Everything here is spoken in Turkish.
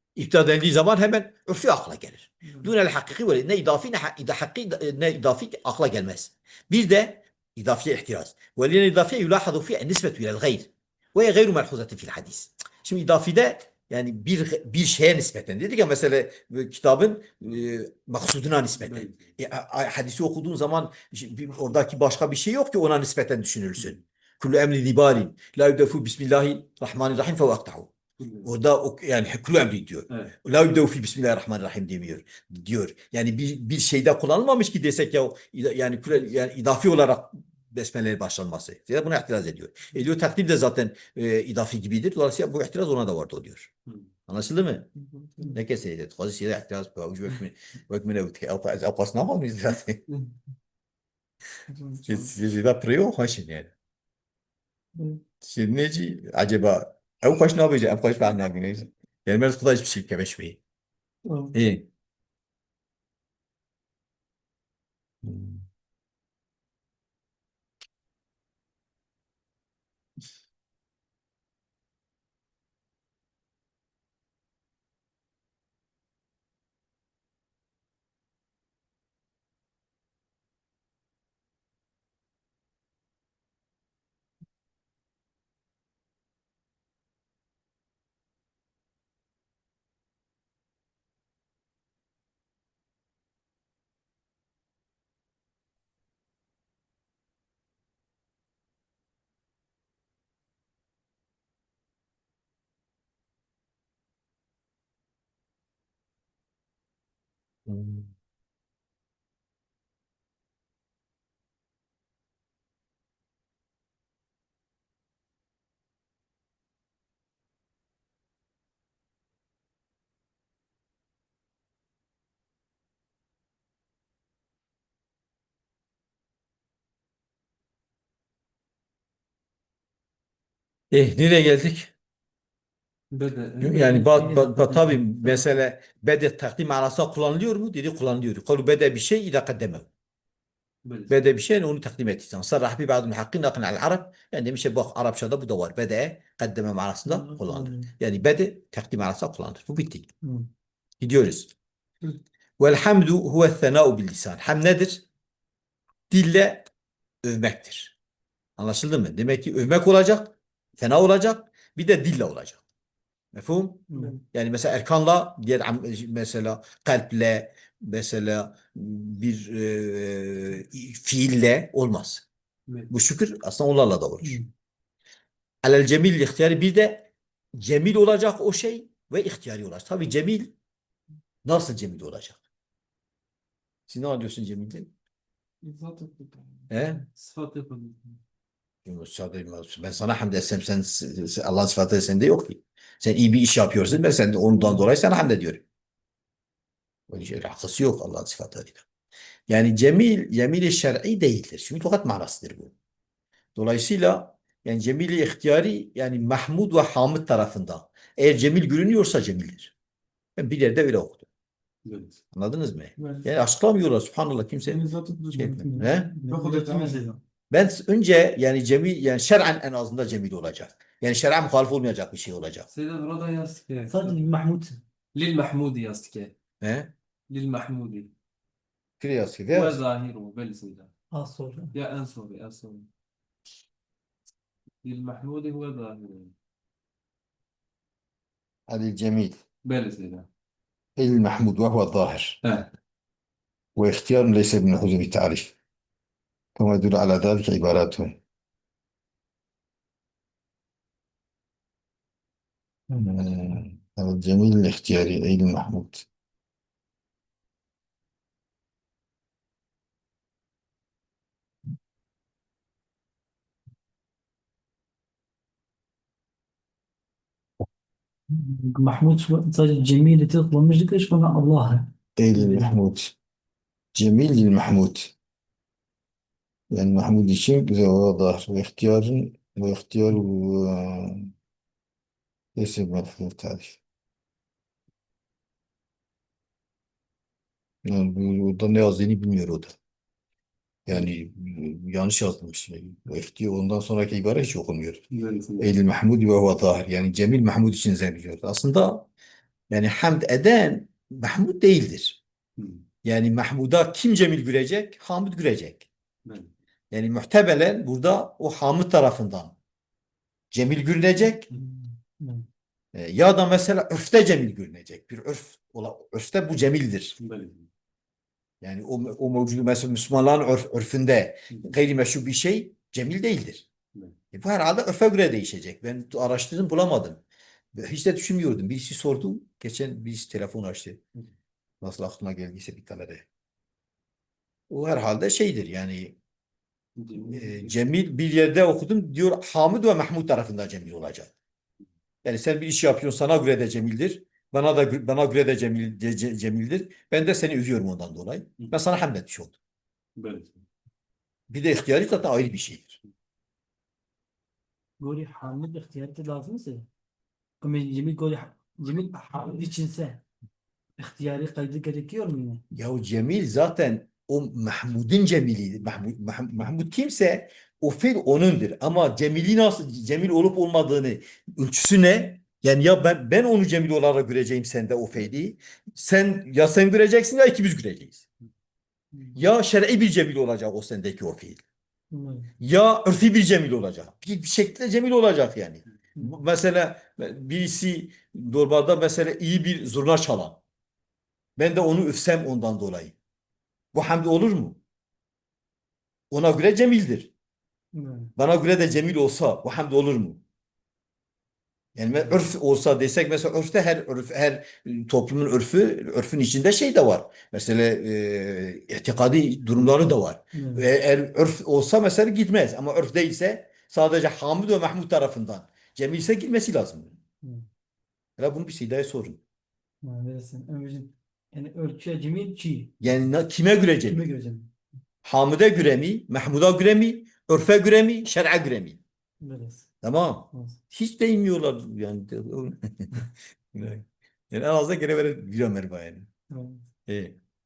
ابتدى عندي زمان هم عرفي اقلا قرر. دون الحقيقي ولان إضافي إذا حقي إضافي اقلا قلمس بير ده إضافي احتراز. ولان إضافي يلاحظ فيه النسبة إلى الغير وهي غير ملحوظة في الحديث. Şimdi idafide yani bir bir şeye nispeten dedik ya mesela e, kitabın e, maksuduna nispeten. E, a- a- hadisi okuduğun zaman oradaki başka bir şey yok ki ona nispeten düşünülsün. Kullu emri zibalin la yudefu bismillahirrahmanirrahim fe vaktahu. Orada ok- yani kullu emri diyor. Evet. La yubdevu fi bismillahirrahmanirrahim demiyor diyor. Yani bir, bir şeyde kullanılmamış ki desek ya yani yani idafi olarak besmeleyle başlanması. Ya buna itiraz ediyor. E diyor takdim de zaten e, idafi gibidir. Dolayısıyla bu itiraz ona da vardı oluyor. Anlaşıldı mı? Ne keseydi? Bu. Ucu vekmi vekmine vekti. Apasına mı mıyız zaten? Size preo hoşun yani. Şimdi neci acaba ev hoş ne yapacak? Ev hoş ben ne yapayım? Gelmez kuda hiçbir şey kemeşmeyi. İyi. Hmm. Eh, nereye geldik? Bede. Yani ba, ba, ba- tabii mesela bede takdim manasında kullanılıyor mu? Dedi kullanılıyor. Kalu bede bir şey ila kaddeme. Bede. Bede bir şey onu takdim ettiği Sarrah bi ba'd muhakkin nakın al Arap. Yani demiş ya bak Arapçada bu da var. Bede kaddeme manasında kullanılır. Yani bede takdim manasında kullanılır. Bu bitti. Gidiyoruz. Hı. Vel hamdu huve thenâ'u bil lisan. Ham nedir? Dille övmektir. Anlaşıldı mı? Demek ki övmek olacak, fena olacak, bir de dille olacak. Mefhum? Yani mesela erkanla, diğer mesela kalple, mesela bir e, fiille olmaz. Bu şükür aslında onlarla da olur. Alel cemil ihtiyari bir de cemil olacak o şey ve ihtiyari olacak. Tabii cemil nasıl cemil olacak? Siz ne anlıyorsun cemilden? İzzat ettik. He? Sıfat yapalım. Ben sana hamd etsem sen Allah'ın sıfatı sende yok ki. Sen iyi bir iş yapıyorsun ben sen ondan dolayı sana hamd ediyorum. Öyle şey alakası yok Allah'ın sıfatlarıyla. Yani cemil, cemil-i şer'i değildir. Çünkü fakat manasıdır bu. Dolayısıyla yani cemil-i ihtiyari yani Mahmud ve Hamid tarafından. Eğer cemil görünüyorsa cemildir. Ben bir yerde öyle okudum. Bede. Anladınız mı? Evet. Yani açıklamıyorlar subhanallah kimse. İzzat ettik. Şey. He? Mesela. Ben önce yani cemi yani şer'an en azından cemil olacak. Yani şer'an muhalif olmayacak bir şey olacak. Seyda burada yazdık ya. Sadece Mahmud. Lil Mahmudi yazdık ya. He? Lil Mahmudi. Kire yazdık değil Ve mi? zahiru belli Seyda. Az sonra. Ya en son ya en son. Lil Mahmudi ve zahiru. Hadi cemil. Belli Seyda. El mahmud ve huve zahir. Evet. Ve ihtiyar leyse bin huzuri tarif. كما يدل على ذلك عباراته آه، الجميل الاختياري أي المحمود محمود جميل تطلب مش ذكر شو الله. أي المحمود جميل للمحمود Yani Mahmud için güzel vadah ve ihtiyarın ve ihtiyar e, neyse mefhul tarif. Yani orada ne yazdığını bilmiyor o da. Yani e, yanlış yazmış. İhti ondan sonraki ibare hiç okunmuyor. Eylül Mahmud ve huve zahir. Yani Cemil Mahmud için zerriyor. Aslında yani hamd eden Mahmud değildir. Yani Mahmud'a kim Cemil gülecek? Hamid gülecek. Evet. Yani muhtemelen burada o Hamid tarafından Cemil gülünecek. E, Ya da mesela örfte Cemil gülünecek. Bir örf, ola, örfte bu Cemildir. Yani o, o mevcudu mesela Müslümanların örf, örfünde gayrimeşru bir şey Cemil değildir. E bu herhalde örfe göre değişecek. Ben araştırdım bulamadım. Hiç de düşünmüyordum. Birisi sordu. Geçen birisi telefon açtı. Nasıl aklıma geldiyse bir talebe. O herhalde şeydir yani e, Cemil bir yerde okudum diyor Hamid ve Mahmud tarafından Cemil olacak. Yani sen bir iş yapıyorsun sana göre de Cemil'dir. Bana da bana göre de Cemil, de Cemil'dir. Ben de seni üzüyorum ondan dolayı. Ben sana hamletmiş oldum. Evet. Bir de ihtiyari zaten ayrı bir şeydir. Gori hamlet ihtiyari de lazımsa. Ama Cemil gori Cemil hamlet içinse ihtiyari kaydı gerekiyor mu yine? Yahu Cemil zaten o Mahmud'un Cemil'i. Mahmud, Mah- Mahmud kimse o fil onundur. Ama Cemil'i nasıl Cemil olup olmadığını ölçüsü ne? Yani ya ben ben onu Cemil olarak göreceğim sende o fiili. Sen ya sen göreceksin ya ikimiz göreceğiz. Ya şer'i bir Cemil olacak o sendeki o fiil. Ya örfi bir Cemil olacak. Bir, bir şekilde Cemil olacak yani. Mesela birisi normalde mesela iyi bir zurna çalan. Ben de onu üfsem ondan dolayı. Bu hamd olur mu? Ona göre Cemil'dir. Hı. Bana göre de Cemil olsa bu hamd olur mu? Yani örf olsa desek mesela örfte her örf, her toplumun örfü örfün içinde şey de var. Mesela e, itikadi durumları da var. Evet. Ve eğer örf olsa mesela gitmez ama örf değilse sadece Hamid ve Mahmud tarafından Cemil ise gitmesi lazım. Evet. Ya bunu bir Sida'ya sorun. Ha, verirsin. Yani ölçüye cemil çiğ. Yani na- kime göre Cemil? Kime göre cemil? Hamid'e göre mi? Mahmud'a göre mi? Örfe göre mi? Şer'e göre mi? Verirsin. Tamam. Olsun. Hiç değinmiyorlar yani. yani en azından gene böyle biliyorum yani. Tamam. Evet.